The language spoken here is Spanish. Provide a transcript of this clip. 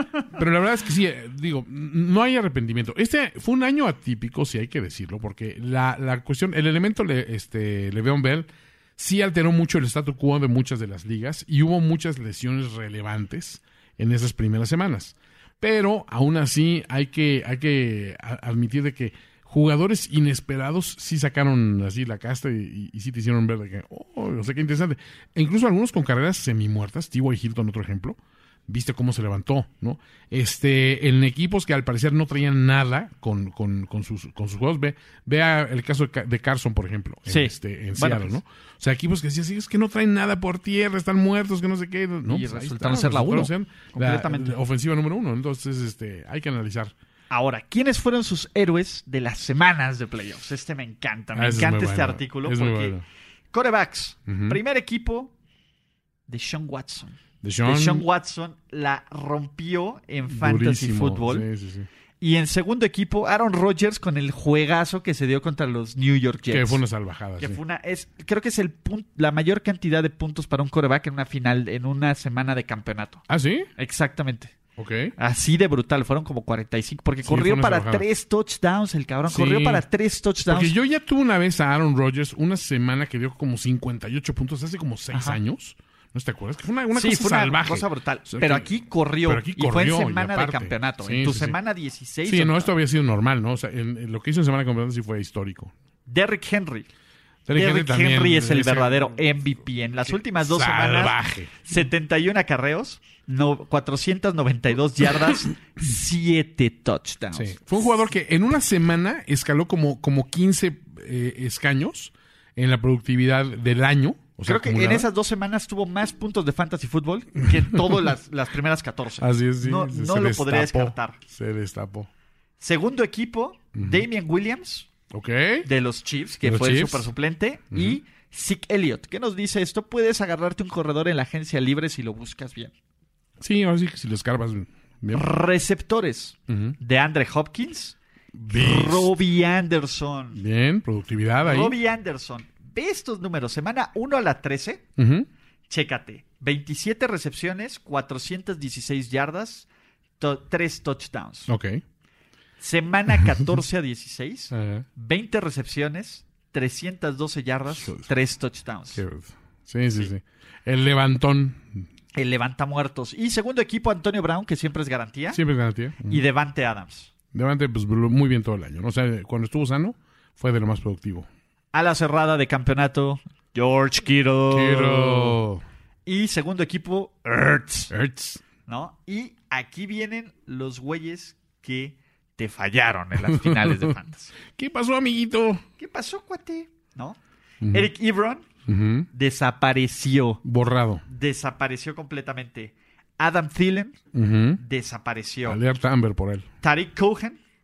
pero la verdad es que sí, eh, digo, n- no hay arrepentimiento. Este fue un año atípico, si hay que decirlo, porque la, la cuestión, el elemento le, este, Le'Veon Bell sí alteró mucho el statu quo de muchas de las ligas y hubo muchas lesiones relevantes en esas primeras semanas. Pero aún así hay que, hay que a- admitir de que jugadores inesperados sí sacaron así la casta y, y- y sí te hicieron ver de que, oh, o sea, qué interesante. E incluso algunos con carreras semimuertas, T.Y. Hilton, otro ejemplo, viste cómo se levantó, ¿no? Este, en equipos que al parecer no traían nada con, con, con sus, con sus juegos. Ve, vea el caso de, Ca- de Carson, por ejemplo, en, Sí. este, en Bueno, Seattle, pues. ¿no? O sea, equipos que decían, sí, es que no traen nada por tierra, están muertos, que no sé qué. No, Y pues ahí resultaron está, ser la resultaron uno, completamente. la ofensiva número uno. Entonces, este, hay que analizar. Ahora, ¿quiénes fueron sus héroes de las semanas de playoffs? Este me encanta, me Ah, ese es encanta muy este bueno, artículo es muy porque bueno. corebacks, Ujú. primer equipo de Sean Watson. Deshaun, Sean Watson la rompió en fantasy durísimo. fútbol. Sí, sí, sí. Y en segundo equipo, Aaron Rodgers con el juegazo que se dio contra los New York Jets. Que fue una salvajada. Que sí. fue una- es, creo que es el pun- la mayor cantidad de puntos para un coreback en una final, en una semana de campeonato. Ah, sí, Exactamente. ok. Así de brutal, fueron como 45, porque Sí, fue corrió una para salvajada. tres touchdowns el cabrón, Sí. corrió para tres touchdowns. Porque yo ya tuve una vez a Aaron Rodgers una semana que dio como 58 puntos hace como 6 Ajá. años. ¿No te acuerdas? Que fue una, una sí, cosa fue una salvaje. cosa brutal. O sea, pero que- aquí corrió pero aquí y fue en corrió, y semana de aparte. campeonato. Sí, en tu sí, sí. semana 16. Sí, no, o- esto había sido normal, ¿no? O sea, en- en lo que hizo en Semana Campeonata sí fue histórico. Derrick Henry. Derrick Derrick también, Henry es el ese- verdadero MVP. En las últimas dos semanas, salvaje. 71 acarreos, no, 492 yardas, 7 touchdowns. Sí. Fue un jugador que en una semana escaló como, como 15 eh, escaños en la productividad del año. O sea, Creo que en acumulada. esas dos semanas tuvo más puntos de fantasy fútbol que en todas las, las primeras 14. Así es, sí, No, se- no se lo podría destapó, descartar. Se destapó. Segundo equipo, Damian Williams Ok. de los Chiefs, que Los fue el Chiefs. super suplente, y Zeke Elliott. ¿Qué nos dice esto? Puedes agarrarte un corredor en la agencia libre si lo buscas bien. Sí, ahora sí que si lo escarbas bien. Receptores Ujú. de Andre Hopkins, Beast. Robbie Anderson. Bien, productividad ahí. Robbie Anderson, ve estos números, semana 1 a la 13, Ujú. chécate. 27 recepciones, 416 yardas, 3 touchdowns. Ok. Semana 14 a 16, Ajá. 20 recepciones, 312 yardas, Híjole. 3 touchdowns. Qué- Sí, sí, sí. El levantón. El levanta muertos. Y segundo equipo, Antonio Brown, que siempre es garantía, Siempre gana, tío. Ujú. y Devante Adams. Levante, pues muy bien todo el año. ¿no? O sea, cuando estuvo sano, fue de lo más productivo. A la cerrada de campeonato, George Kittle. Pero. Y segundo equipo, Ertz. Ertz. ¿no? Y aquí vienen los güeyes que te fallaron en las finales de Fantasy. ¿Qué pasó, amiguito? ¿Qué pasó, cuate? ¿No? Eric Ebron Ujú. desapareció. Borrado. Desapareció completamente. Adam Thielen Ujú. desapareció. Alerta Amber por él. Tariq Cohen